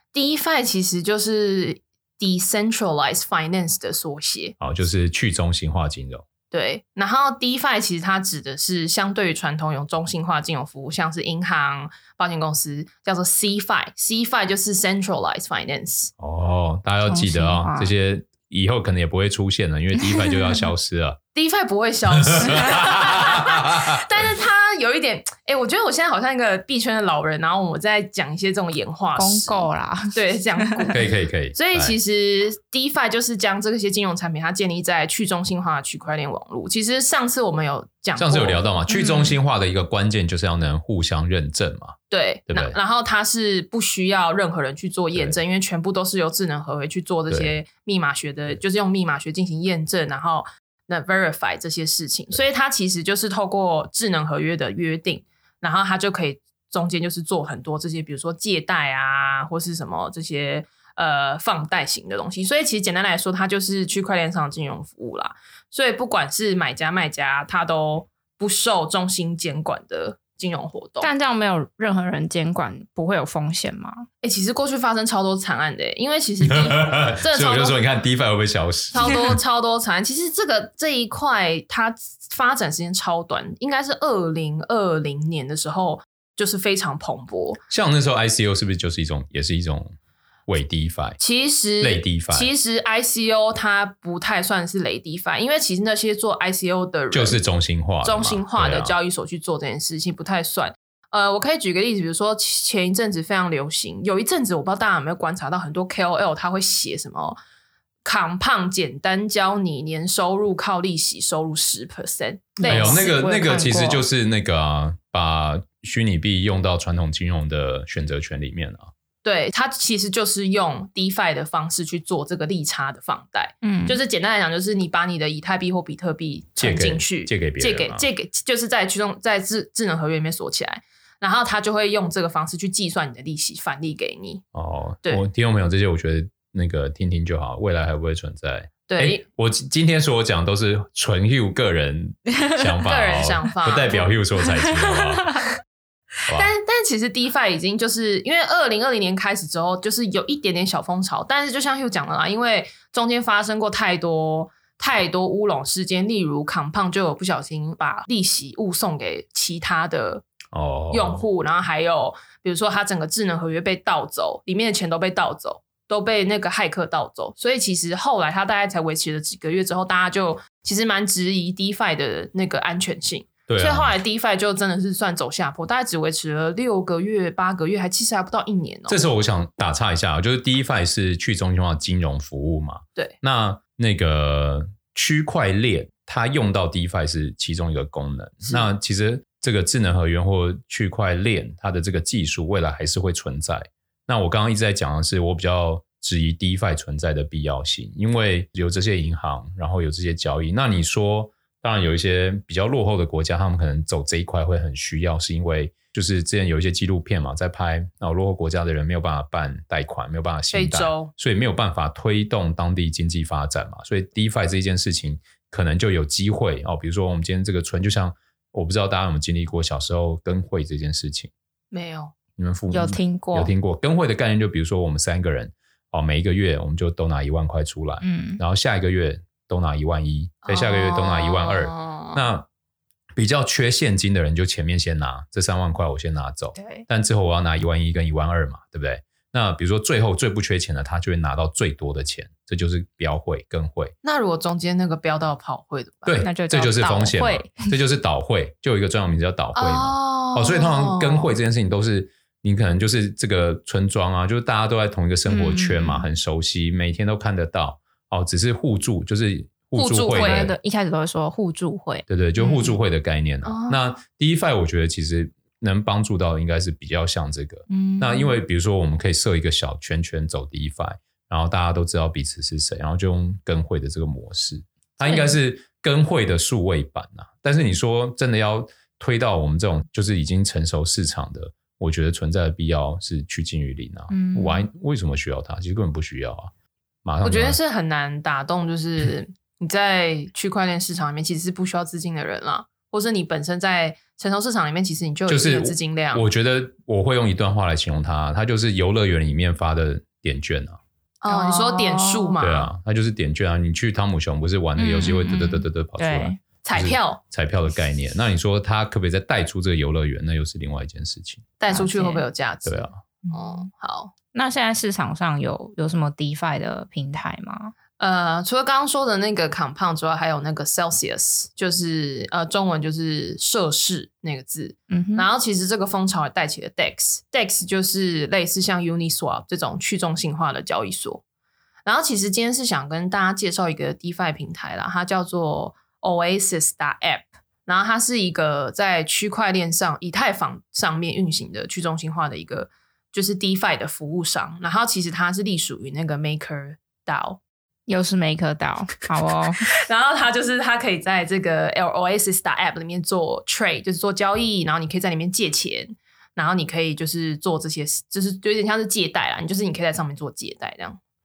，DeFi 其实就是 Decentralized Finance 的缩写，好，就是去中心化金融。对，然后 DeFi 其实它指的是相对于传统有中心化金融服务，像是银行、保险公司，叫做 CFI。CFI 就是 Centralized Finance。哦，大家要记中得心哦化，这些以后可能也不会出现了，因为 DeFi 就要消 失了。 DeFi 不会消 失，但是它有一点，哎、我觉得我现在好像一个币圈的老人，然后我在讲一些这种演化公啊史购，啦，对，讲股。可以可以可以。所以其实实 DeFi 就是将这些金融产品，它建立在去中心化的区块链网络。其实上次我们有讲过，上次有聊到嘛，嗯去中心化的一个关键就是要能互相认证 嘛。对，对不那对然后它是不需要任何人去做验证，因为全部都是由智能合约去做这些密码学的，就是用密码学进行验证，然后那 verify 这些事情，所以它其实就是透过智能合约的约定，然后它就可以中间就是做很多这些，比如说借贷啊，或是什么这些呃放贷型的东西。所以其实简单来说，它就是区块链上的金融服务啦。所以不管是买家卖家，它都不受中心监管的金融活动。但这样没有任何人监管，不会有风险吗？哎、其实过去发生超多惨案的欸，因为其实 DeFi- 真的所以超我就说，多你看 DeFi 会不会消失？超多超多惨案。其实这个这一块它发展时间超短，应该是二零二零年的时候就是非常蓬勃。像那时候 ICO 是不是就是一种，也是一种伪 DeFi？其实类 DeFi 其实 ICO 它不太算是雷 DeFi，因为其实那些做 ICO 的人就是中心化的嘛，中心化对的啊交易所去做这件事情，不太算。呃，我可以举个例子，比如说前一阵子非常流行，有一阵子我不知道大家有没有观察到，很多 KOL 他会写什么“扛胖简单教你年收入靠利息收入十 percent”，哎类呦，那似个我那有个看其实过就是那个啊，把虚拟币用到传统金融的选择权里面啊。对，它其实就是用 DeFi 的方式去做这个利差的放贷。嗯，就是简单来讲，就是你把你的以太币或比特币存借给进去，借给别人借啊给嘛借给，就是在驱动在智智能合约里面锁起来，然后他就会用这个方式去计算你的利息返利给你。哦，对我听众朋友这些，我觉得那个听听就好，未来还不会存在。对，诶我今今天所讲都是纯 Hugh 个人想法 哦，个人想法不代表 Hugh 说才知道啊。 哇但但其实 DeFi 已经就是因为二零二零年开始之后，就是有一点点小风潮，但是就像 Hugh 讲的啦，因为中间发生过太多太多乌龙事件，例如康胖就有不小心把利息误送给其他的哦，用户，然后还有比如说他整个智能合约被盗走，里面的钱都被盗走，都被那个骇客盗走，所以其实后来他大概才维持了几个月之后，大家就其实蛮质疑 DeFi 的那个安全性。对所以后啊，来 DeFi 就真的是算走下坡，大概只维持了六个月、八个月，还其实还不到一年哦、这时候我想打岔一下，啊就是 DeFi 是去中心化金融服务嘛？对，那那个区块链它用到 DeFi 是其中一个功能。是那其实这个智能合约或区块链它的这个技术未来还是会存在。那我刚刚一直在讲的是，我比较质疑 DeFi 存在的必要性，因为有这些银行，然后有这些交易。那你说，当然有一些比较落后的国家，他们可能走这一块会很需要，是因为就是之前有一些纪录片嘛，在拍那落后国家的人没有办法办贷款，没有办法信贷非洲，所以没有办法推动当地经济发展嘛，所以 DeFi 这一件事情可能就有机会哦。比如说我们今天这个村，就像我不知道大家有没有经历过小时候跟会这件事情，没有，你们父母有听过嗯有听过跟会的概念，就比如说我们三个人哦，每一个月我们就都拿一万块出来，嗯，然后下一个月都拿一万一，再下个月都拿一万二、哦那比较缺现金的人，就前面先拿这三万块，我先拿走，对，但之后我要拿一万一跟一万二嘛，对不对？那比如说最后最不缺钱的，他就会拿到最多的钱，这就是标会跟会。那如果中间那个飙到跑会怎么办？对，那就叫这就是风险嘛倒会，这就是倒会，就有一个专有名字叫倒会嘛。哦哦，所以通常跟会这件事情都是你可能就是这个村庄啊，就是大家都在同一个生活圈嘛，嗯很熟悉，每天都看得到。哦，只是互助，就是互互助助会会的对对，一开始都会说互助会，对对，就互助会的概念啊。哦那 DeFi 我觉得其实能帮助到的应该是比较像这个。嗯，那因为比如说我们可以设一个小圈圈走 DeFi，然后大家都知道彼此是谁，然后就用跟会的这个模式，它应该是跟会的数位版啊。但是你说真的要推到我们这种就是已经成熟市场的，我觉得存在的必要是趋近于零啊。嗯玩为什么需要它？其实根本不需要啊。马上我觉就得是很难打动，嗯就是你在区块链市场里面其实是不需要资金的人啦，或是你本身在成熟市场里面，其实你就有就一定是的资金量。我觉得我会用一段话来形容它，它就是游乐园里面发的点券啊，哦，你说点数嘛，对，啊，它就是点券啊。你去汤姆熊不是玩那个游戏会嗯嗯得得得得得跑出来对彩票彩票的概念，那你说它可不可以再带出这个游乐园？那又是另外一件事情。带出去会不会有价值？对啊，，哦，好。嗯那现在市场上有有什么 DeFi 的平台吗？呃，除了刚刚说的那个 compound 之外，还有那个 Celsius，就是呃，中文就是摄氏那个字。嗯哼，然后其实这个风潮也带起了 E DEX，DEX 就是类似像 Uniswap 这种去中心化的交易所。然后其实今天是想跟大家介绍一个 DeFi 平台啦，它叫做 Oasis App，然后它是一个在区块链上以太坊上面运行的去中心化的一个就是 DeFi 的服务商。然后其实它是隶属于那个 Maker DAO，又是 Maker 岛，好 哦，然后它就是它可以在这个 L Oasis 打 App 里面做 trade，就是做交易，然后你可以在里面借钱，然后你可以就是做这些事，就是有点像是借贷啦，你就是你可以在上面做借贷这样。